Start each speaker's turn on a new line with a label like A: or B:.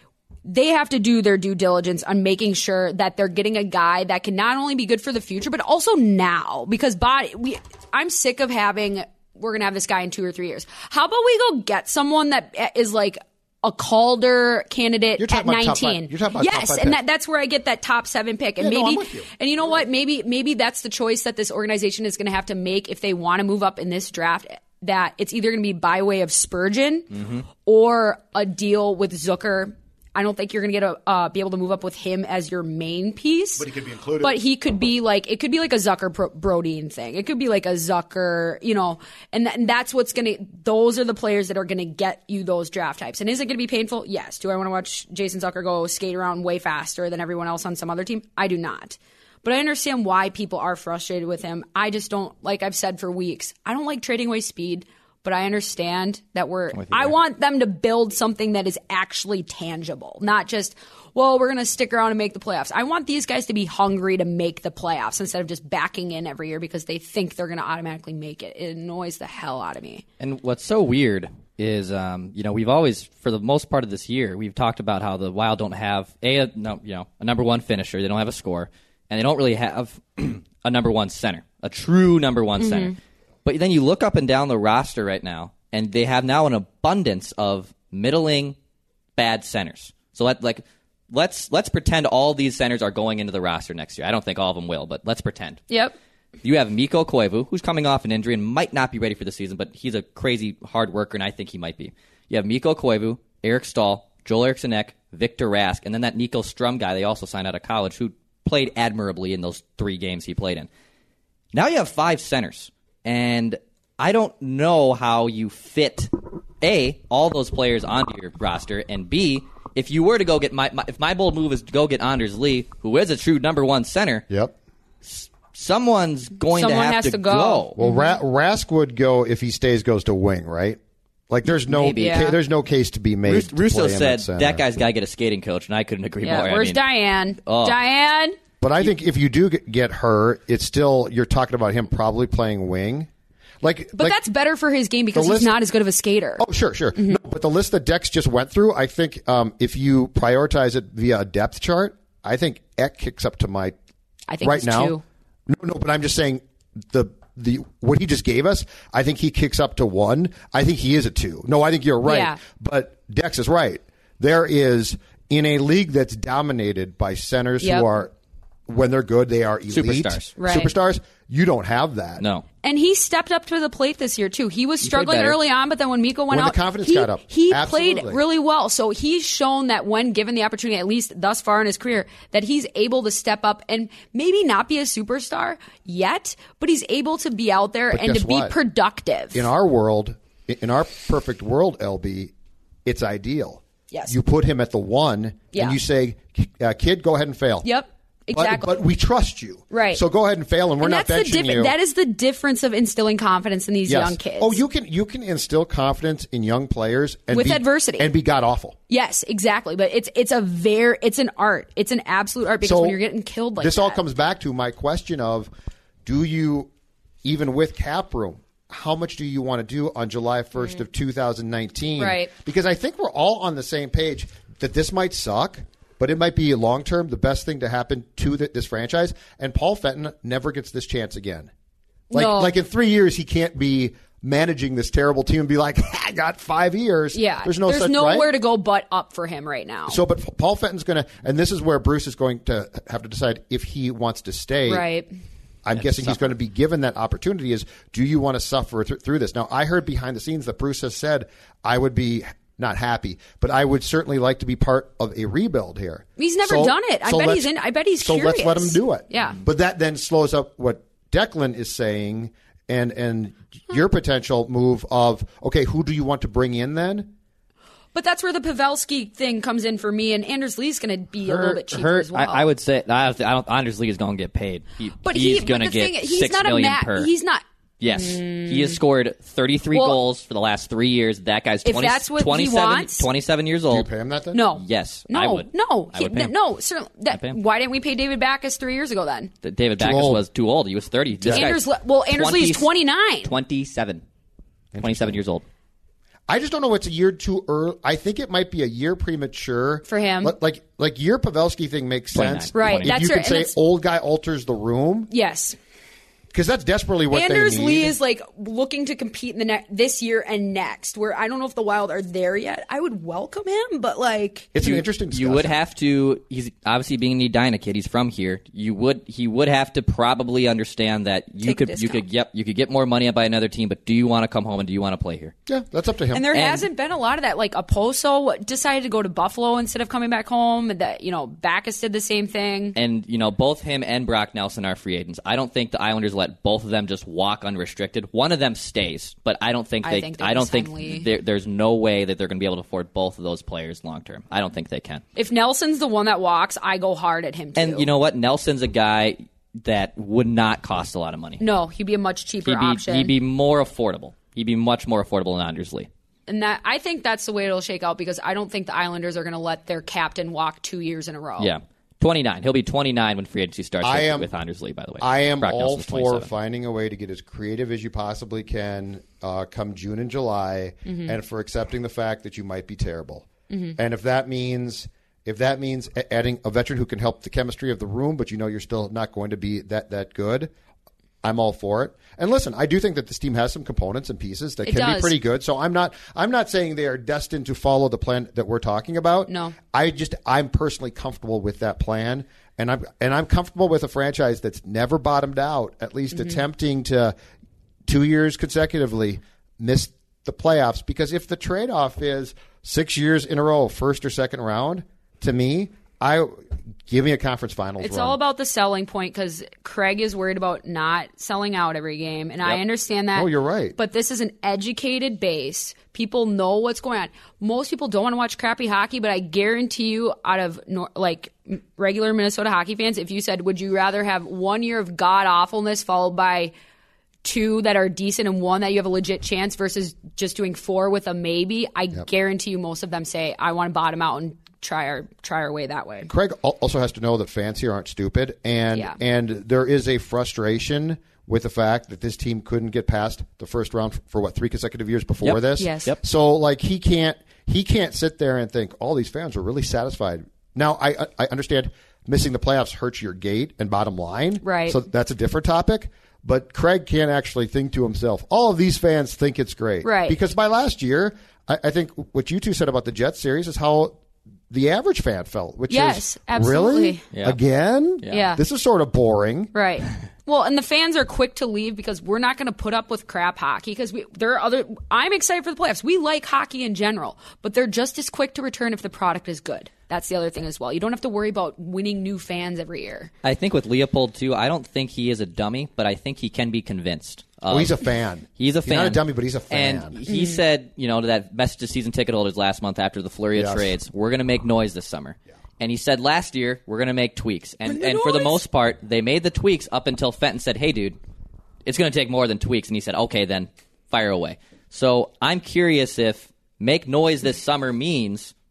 A: they have to do their due diligence on making sure that they're getting a guy that can not only be good for the future but also now because body. We, I'm sick of having we're gonna have this guy in two or three years. How about we go get someone that is like a Calder candidate
B: You're talking
A: at
B: about top
A: 19.
B: five- you're talking about top
A: yes,
B: five
A: and
B: pick.
A: that, that's where I get that top seven pick, and
B: Yeah, no,
A: maybe
B: I'm with you.
A: and you know what? Maybe maybe that's the choice that this organization is going to have to make if they want to move up in this draft. That it's either going to be by way of Spurgeon
B: Mm-hmm.
A: or a deal with Zucker. I don't think you're going to get a, uh, be able to move up with him as your main piece. But
B: he could be included.
A: But he could be like it could be like a Zucker Pro- Brodean thing. It could be like a Zucker, you know, and, th- and that's what's going to. Those are the players that are going to get you those draft types. And is it going to be painful? Yes. Do I want to watch Jason Zucker go skate around way faster than everyone else on some other team? I do not. But I understand why people are frustrated with him. I just don't like I've said for weeks. I don't like trading away speed, but I understand that we're I want them to build something that is actually tangible, not just well, we're going to stick around and make the playoffs. I want these guys to be hungry to make the playoffs instead of just backing in every year because they think they're going to automatically make it. It annoys the hell out of me.
C: And what's so weird is, um, you know, we've always, for the most part of this year, we've talked about how the Wild don't have a, a no, you know, a number one finisher. They don't have a score, and they don't really have a number one center, a true number one center. But then you look up and down the roster right now, and they have now an abundance of middling bad centers. So let like let's let's pretend all these centers are going into the roster next year. I don't think all of them will, but let's pretend.
A: Yep.
C: You have Miko Koivu, who's coming off an injury and might not be ready for the season, but he's a crazy hard worker, and I think he might be. You have Miko Koivu, Eric Stahl, Joel Eriksson Ek, Victor Rask, and then that Nico Strum guy they also signed out of college who played admirably in those three games he played in. Now you have five centers, and I don't know how you fit a all those players onto your roster, and b if you were to go get my, my if my bold move is to go get Anders Lee, who is a true number one center,
B: Yep.
C: someone's going to
A: Someone
C: have
A: has
C: to,
A: to
C: go.
A: go.
B: Well, Ra-
A: Mm-hmm.
B: Rask would go if he stays. Goes to wing, right? Like there's no
C: Maybe.
B: ca-
A: Yeah.
B: there's no case to be made.
C: Rus-
B: to
C: Russo
B: play him at
C: said
B: center.
C: that guy's got to get a skating coach, and I couldn't agree
A: Yeah.
C: more. I
A: Where's
C: mean,
A: Diane?
B: oh.
A: Diane?
B: But I think if you do g- get her, it's still you're talking about him probably playing wing. Like,
A: But
B: like-
A: that's better for his game because
B: list-
A: he's not as good of a skater.
B: Oh, sure, sure.
A: Mm-hmm.
B: No, but the list that Dex just went through, I think um, if you prioritize it via a depth chart, I think Eck kicks up to my
A: I think
B: right
A: he's
B: now.
A: two.
B: No, no, but I'm just saying the the what he just gave us. I think he kicks up to one. I think he is a two. No, I think you're right.
A: Yeah.
B: But Dex is right. There is in a league that's dominated by centers
A: Yep.
B: who are when they're good, they are elite
C: Superstars.
A: Right.
B: Superstars. You don't have that.
C: No.
A: And he stepped up to the plate this year too. He was struggling
C: better.
A: early on, but then when Miko went
B: When the
A: out,
B: confidence
A: he,
B: got up.
A: he
B: Absolutely.
A: played really well. So he's shown that when given the opportunity, at least thus far in his career, that he's able to step up and maybe not be a superstar yet, but he's able to be out there
B: But
A: and
B: guess
A: to be
B: what?
A: productive.
B: in our world, in our perfect world, LB, it's ideal.
A: Yes.
B: You put him at the one,
A: Yeah.
B: and you say, uh, "Kid, go ahead and fail."
A: Yep,
B: But-
A: exactly.
B: But, we trust you,
A: Right.
B: So go ahead and fail, and we're
A: and
B: not
A: that's
B: benching
A: the
B: you.
A: difference. That is the difference of instilling confidence in these
B: Yes.
A: young kids.
B: Oh, you can you can instill confidence in young players and
A: With
B: be-
A: adversity.
B: and be god awful.
A: yes, exactly. But it's it's a very it's an art. It's an absolute art because
B: so
A: when you're getting killed like
B: this all
A: that-
B: comes back to my question of do you even with cap room how much do you want to do on july 1st of 2019
A: Mm. Right.
B: because i think we're all on the same page that this might suck but it might be long term the best thing to happen to th- this franchise and paul fenton never gets this chance again like
A: No.
B: like in three years he can't be managing this terrible team and be like i got five years
A: Yeah,
B: there's no such,
A: nowhere
B: right?
A: to go but up for him right now.
B: So, but Paul Fenton's going to, and this is where Bruce is going to have to decide if he wants to stay.
A: right.
B: I'm guessing he's going to be given that opportunity. Is do you want to suffer th- through this? Now, I heard behind the scenes that Bruce has said I would be not happy, but I would certainly like to be part of a rebuild here.
A: He's never done it. I bet
B: let's-
A: he's in- I bet he's
B: so let's let him
A: curious.
B: do it.
A: Yeah.
B: But that then slows up what Declan is saying and and your potential move of okay, who do you want to bring in then?
A: But that's where the Pavelski thing comes in for me, and Anders Lee's going to be a little bit cheaper as well.
C: I, I would say I don't, I don't, Anders Lee is going to get paid. He,
A: but he-
C: he's
A: but
C: going to
A: the
C: get
A: thing- he's
C: six
A: not a
C: million
A: ma-
C: per.
A: He's not.
C: Yes, he has scored 33
A: Well-
C: goals for the last three years. That guy's
A: If
C: 20,
A: that's what he
C: 27,
A: wants-
C: 27 years
B: Do you
C: old.
B: pay him that then?
A: No.
C: Yes,
A: No.
C: I would.
A: No.
C: I
A: He-
C: would pay him.
A: No. Certainly. That,
C: pay him.
A: why didn't we pay David Backus three years ago then?
C: That David Backus
B: old.
C: was too old. He was 30. This
A: Anders
C: guy's
A: Le- well, Anders Lee is 29.
C: 27. 27 years old.
B: I just don't know. It's a year too early. I think it might be a year premature
A: For him.
B: Like like, like your Pavelski thing makes
C: 29.
B: sense,
A: Right,
B: If
A: that's
B: you
A: right,
B: could
A: and
B: say
A: that's-
B: old guy alters the room
A: Yes.
B: because that's desperately what
A: Anders
B: they need.
A: Lee is like looking to compete in the ne- this year and next. Where I don't know if the Wild are there yet. I would welcome him, but like
B: it's an interesting.
C: You would
B: discussion.
C: have to. He's obviously being an Edina kid. He's from here. You would. He would have to probably understand that you
A: Take a
C: could. You
A: discount.
C: could. Yep. You could get more money by another team. But do you want to come home and do you want to play here?
B: Yeah, that's up to him.
A: And there hasn't been a lot of that. Like Oposo decided to go to Buffalo instead of coming back home. and That you know, Backus did the same thing.
C: And you know, both him and Brock Nelson are free agents. I don't think the Islanders let both of them just walk unrestricted. One of them stays, but I don't think
A: I
C: they.
A: think they
C: I don't
A: just sign
C: think
A: Lee.
C: there, there's no way that they're going to be able to afford both of those players long term. I don't think they can.
A: If Nelson's the one that walks, I go hard at him too.
C: And you know what? Nelson's a guy that would not cost a lot of money.
A: no, he'd be a much cheaper
C: he'd be
A: option.
C: he'd be more affordable. He'd be much more affordable than Anders Lee.
A: and that I think that's the way it'll shake out because I don't think the Islanders are going to let their captain walk two years in a row.
C: Yeah. 29. He'll be 29 when free agency starts
B: I
C: with,
B: am-
C: with Anders Lee, by the way.
B: I am
C: Brock
B: all
C: Nelson's
B: for
C: 27.
B: finding a way to get as creative as you possibly can uh, come June and July, and for accepting the fact that you might be terrible. And if that means if that means a- adding a veteran who can help the chemistry of the room, but you know you're still not going to be that that good. I'm all for it. And listen, I do think that this team has some components and pieces that
A: It
B: can be
A: does.
B: pretty good. So I'm not I'm not saying they are destined to follow the plan that we're talking about.
A: No.
B: I just I'm personally comfortable with that plan, and I'm and I'm comfortable with a franchise that's never bottomed out, at least
A: Mm-hmm.
B: attempting to two years consecutively miss the playoffs. Because if the trade off is six years in a row, first or second round, to me, I give me a conference finals.
A: It's
B: run.
A: all about the selling point because Craig is worried about not selling out every game, and I understand that.
B: Oh, you're right.
A: But this is an educated base. People know what's going on. Most people don't want to watch crappy hockey, but I guarantee you, out of nor- like m- regular Minnesota hockey fans, if you said, "Would you rather have one year of god awfulness followed by two that are decent and one that you have a legit chance versus just doing four with a maybe," I guarantee you, most of them say, "I want to bottom out and try our try our way that way."
B: Craig al- also has to know that fans here aren't stupid, and
A: Yeah.
B: and there is a frustration with the fact that this team couldn't get past the first round f- for what three consecutive years before
C: Yep.
B: this.
A: Yes. Yep.
B: So like he can't he can't sit there and think all these fans are really satisfied. Now I I- I understand missing the playoffs hurts your gate and bottom line.
A: Right.
B: So that's a different topic. But Craig can't actually think to himself. All of these fans think it's great,
A: Right.
B: Because by last year, I, I think what you two said about the Jets series is how the average fan felt, which
A: Yes,
B: is,
A: absolutely.
B: Really?
C: Yeah.
B: Again?
A: Yeah.
B: This is sort of boring.
A: Right. Well, and the fans are quick to leave because we're not going to put up with crap hockey because we there are other. I'm excited for the playoffs. We like hockey in general, but they're just as quick to return if the product is good. That's the other thing as well. You don't have to worry about winning new fans every year.
C: I think with Leopold, too, I don't think he is a dummy, but I think he can be convinced.
B: Oh,
C: of-
B: he's a fan.
C: He's a fan.
B: not a dummy, but he's a fan.
C: And he said, you know, to that message to season ticket holders last month after the flurry of
B: Yes.
C: trades, we're going to make noise this summer. And he said last year, we're going to make tweaks. And, and for the most part, they made the tweaks up until Fenton said, hey, dude, it's going to take more than tweaks. And he said, okay, then fire away. So I'm curious if make noise this summer means